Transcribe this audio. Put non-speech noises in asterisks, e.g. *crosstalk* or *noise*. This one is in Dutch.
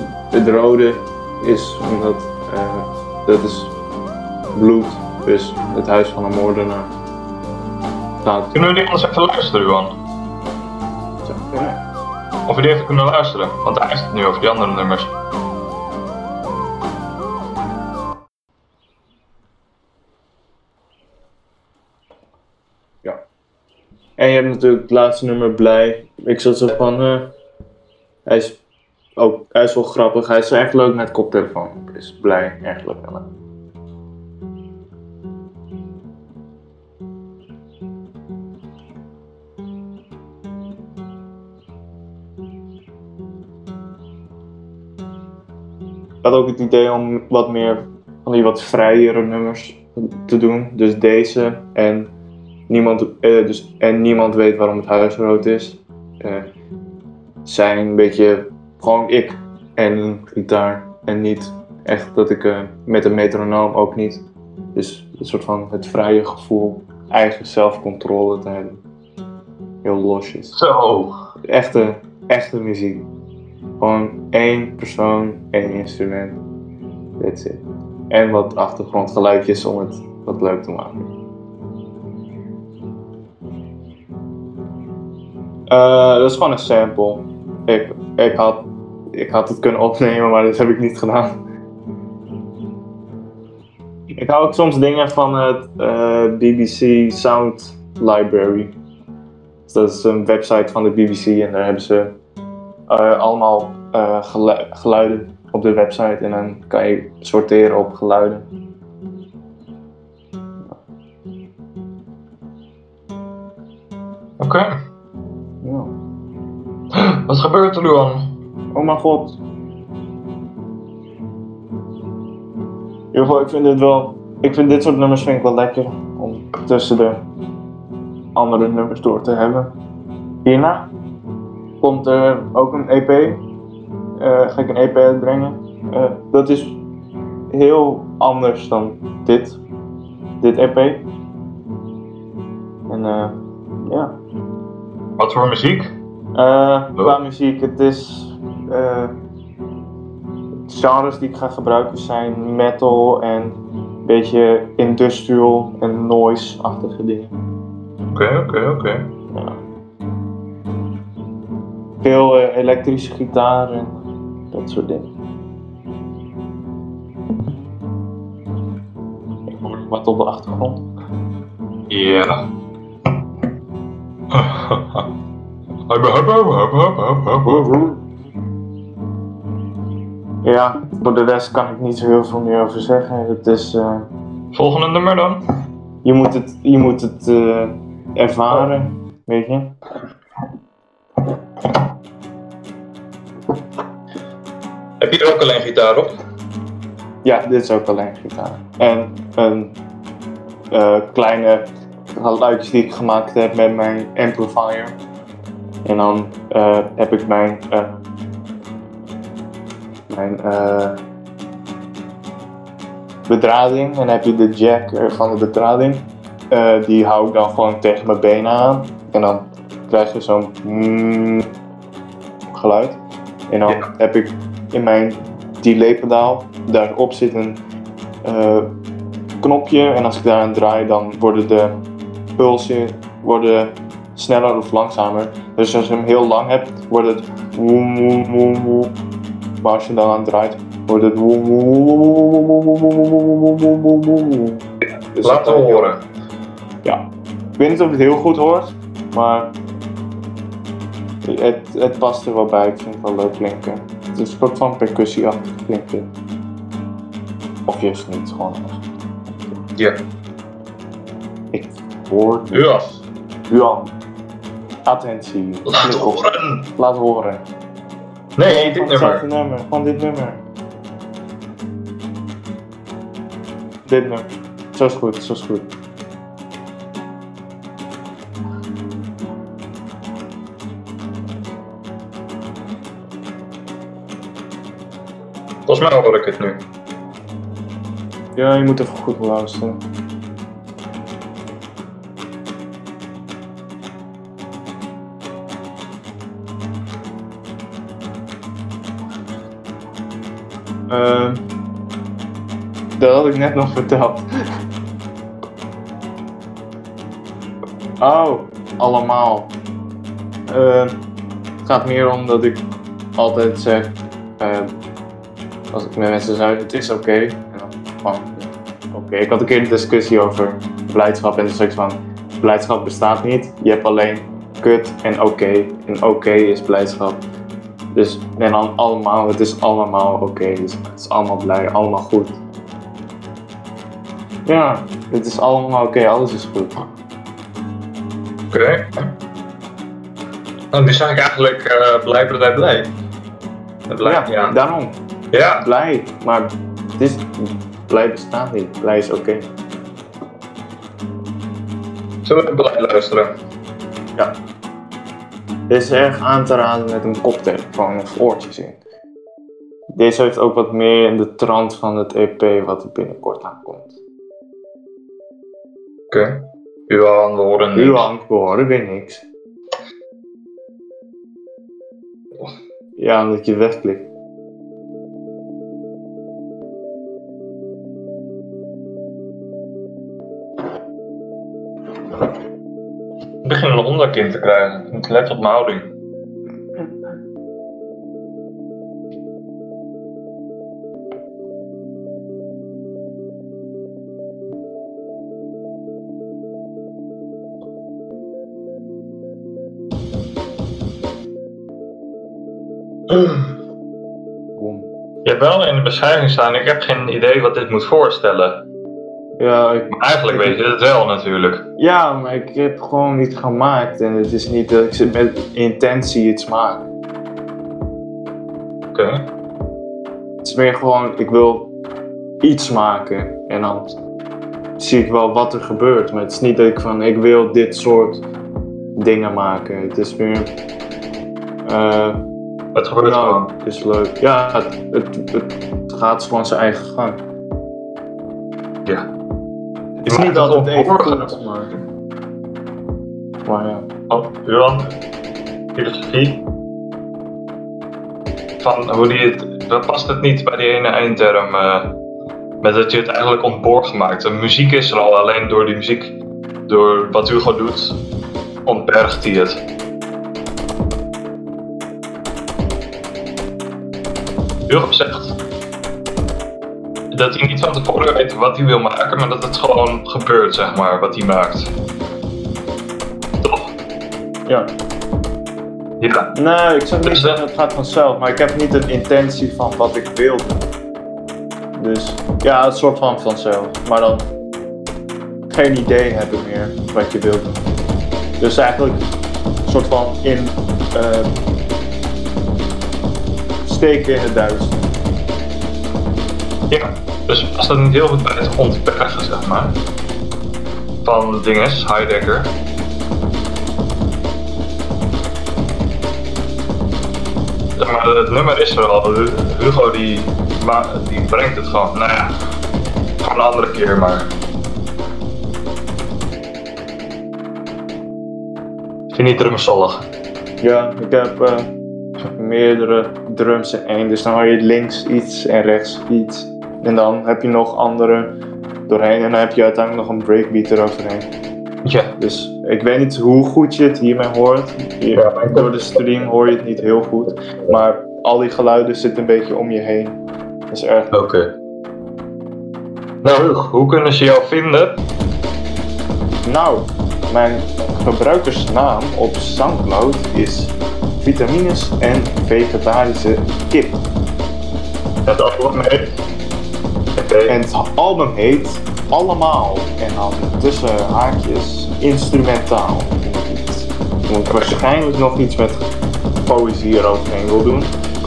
het rode is omdat eh, dat is bloed, dus het huis van een moordenaar. Staat. Kunnen we die anders even luisteren, Johan? Of we die even kunnen luisteren? Want daar is het nu over die andere nummers. En je hebt natuurlijk het laatste nummer blij. Ik zat zo van, eh, hij, is ook, hij is wel grappig. Hij is echt leuk met koptelefoon. Is blij, echt leuk. Ik had ook het idee om wat meer van die wat vrijere nummers te doen. Dus deze en Niemand, eh, dus, en niemand weet waarom het huis rood is. Eh, zijn een beetje gewoon ik en een gitaar. En niet echt dat ik eh, met een metronoom ook niet. Dus een soort van het vrije gevoel, eigen zelfcontrole te hebben. Heel losjes. Zo. Echte, echte muziek. Gewoon één persoon, één instrument. That's it. En wat achtergrondgeluidjes om het wat leuk te maken. Eh, dat is gewoon een sample. Ik, ik, had, ik had het kunnen opnemen, maar dat heb ik niet gedaan. Ik hou ook soms dingen van het eh, BBC Sound Library. Dus dat is een website van de BBC en daar hebben ze eh, allemaal eh, gelu- geluiden op de website en dan kan je sorteren op geluiden. Oké. Ja. Wat gebeurt er, Luan? Oh mijn god. In ieder geval, ik vind dit wel. Ik vind dit soort nummers vind ik wel lekker. Om tussen de andere nummers door te hebben. Hierna komt er ook een EP. Eh, ga ik een EP uitbrengen. Eh, dat is heel anders dan dit. Dit EP. En eh. ja. Wat voor muziek? Eh, qua Oh. muziek, het is. eh, genres die ik ga gebruiken zijn metal en een beetje industrial en noise-achtige dingen. Oké, oké, oké. Ja. Veel eh, elektrische gitaar en dat soort dingen. Ik hoor wat op de achtergrond. Ja. *laughs* Hup, hup, hup, hup, hup, hup, hup, hup. Ja, voor de rest kan ik niet zo heel veel meer over zeggen. Het is, eh, Volgende nummer dan? je moet het, je moet het eh, ervaren, weet je. Heb je er ook alleen gitaar op? Ja, dit is ook alleen gitaar. En een eh, kleine geluidjes die ik gemaakt heb met mijn amplifier. En dan eh, heb ik mijn. eh, mijn. eh, bedrading. En heb je de jack eh, van de bedrading. Eh, die hou ik dan gewoon tegen mijn benen aan. En dan krijg je zo'n. mm geluid. En dan Ja. heb ik in mijn delay-pedaal. Daarop zit een eh, knopje en als ik daar aan draai, dan worden de pulsen worden sneller of langzamer. Dus als je hem heel lang hebt, wordt het woem woem woem woem. Maar als je dan aan draait, wordt het woem woem woem woem woem woem woem woem woem woem woem woem woem. Dus Laat dat- wel horen. Ik weet niet of het heel goed hoort, maar het, het past er wel bij. Ik vind het wel leuk klinken. Het is een soort van percussieachtig klinken. Of juist niet, gewoon. Ja. Ik hoor nu. Ja, Juan. Attentie. laat Klik op. horen. Laat horen. Nee, dit Hetzelfde nummer. nummer. Van dit nummer. Dit nummer. Zo is goed, zo is goed. Volgens mij hoor ik het nu. Ja, je moet even goed luisteren. Ehm, dat had ik net nog verteld. *laughs* Oh, allemaal. Ehm, het gaat meer om dat ik altijd zeg, ehm, als ik met mensen zei, het is oké. En dan van, oké, ik had een keer een discussie over blijdschap en toen zei ik van, blijdschap bestaat niet. Je hebt alleen kut en oké. En oké is blijdschap. Dus, en dan allemaal, het is allemaal oké. Dus het is allemaal blij, allemaal goed. Ja, het is allemaal oké, alles is goed. Oké. Nou, nu zag ik eigenlijk eh blij, blij, blij. Dat blijft niet aan. daarom. Ja, Blij, maar het is, blij bestaat niet. Blij is oké. zullen we blij luisteren? Dit is erg aan te raden met een koptelefoon of oortjes in. Deze heeft ook wat meer in de trant van het EP wat er binnenkort aankomt. Oké. Johan, we horen niks. Nu lang, we horen weer niks. Ja, omdat je wegklikt. Ik begin een onderkin te krijgen. Ik moet letten op mijn houding. Boom. Je hebt wel in de beschrijving staan, ik heb geen idee wat dit moet voorstellen. Ja, ik, Maar eigenlijk weet je het wel natuurlijk. ja, maar ik heb gewoon niet gemaakt en het is niet dat ik ze met intentie iets maak. Oké. Het is meer gewoon, ik wil iets maken en dan zie ik wel wat er gebeurt. Maar het is niet dat ik van, ik wil dit soort dingen maken. Het is meer, eh, Het gebeurt nou, gewoon. het is leuk. Ja, het, het, het gaat gewoon zijn eigen gang. Ja. Het is niet altijd even goed, maar... Maar ja, Oh, Johan, filosofie. Van hoe die het. Dan past het niet bij die ene eindterm. eh, met dat je het eigenlijk ontborgen maakt. De muziek is er al, alleen door die muziek. Door wat Hugo doet, ontbergt hij het. Hugo zegt. Dat hij niet van tevoren weet wat hij wil maken, maar dat het gewoon gebeurt, zeg maar, wat hij maakt. Toch? ja. Ja, Nou, ik zou niet Dus dat- zeggen, het gaat vanzelf, maar ik heb niet een intentie van wat ik wil doen. Dus ja, het soort van vanzelf, maar dan geen idee hebben meer wat je wilt doen. Dus eigenlijk een soort van in eh, steken in het duister. ja. Dus past dat niet heel goed bij het ontbergen, zeg maar. Van dinges, Heidegger. Zeg maar, het nummer is er al. Hu- Hugo die, ma- die brengt het gewoon. Nou ja, gewoon een andere keer maar. Vind je niet drumstallig? Ja, ik heb eh, meerdere drums in één. Dus dan hoor je links iets en rechts iets. En dan heb je nog andere doorheen. En dan heb je uiteindelijk nog een breakbeat eroverheen. Ja. Dus ik weet niet hoe goed je het hiermee hoort. Hier, door de stream hoor je het niet heel goed. Maar al die geluiden zitten een beetje om je heen. Dat is erg. Oké. Nou, Hugo, hoe kunnen ze jou vinden? Nou, mijn gebruikersnaam op Soundcloud is vitamines en vegetarische kip. Het antwoord mee. Oké. En het album heet Allemaal. En dan tussen haakjes instrumentaal. Omdat ik waarschijnlijk nog iets met poëzie eroverheen wil doen.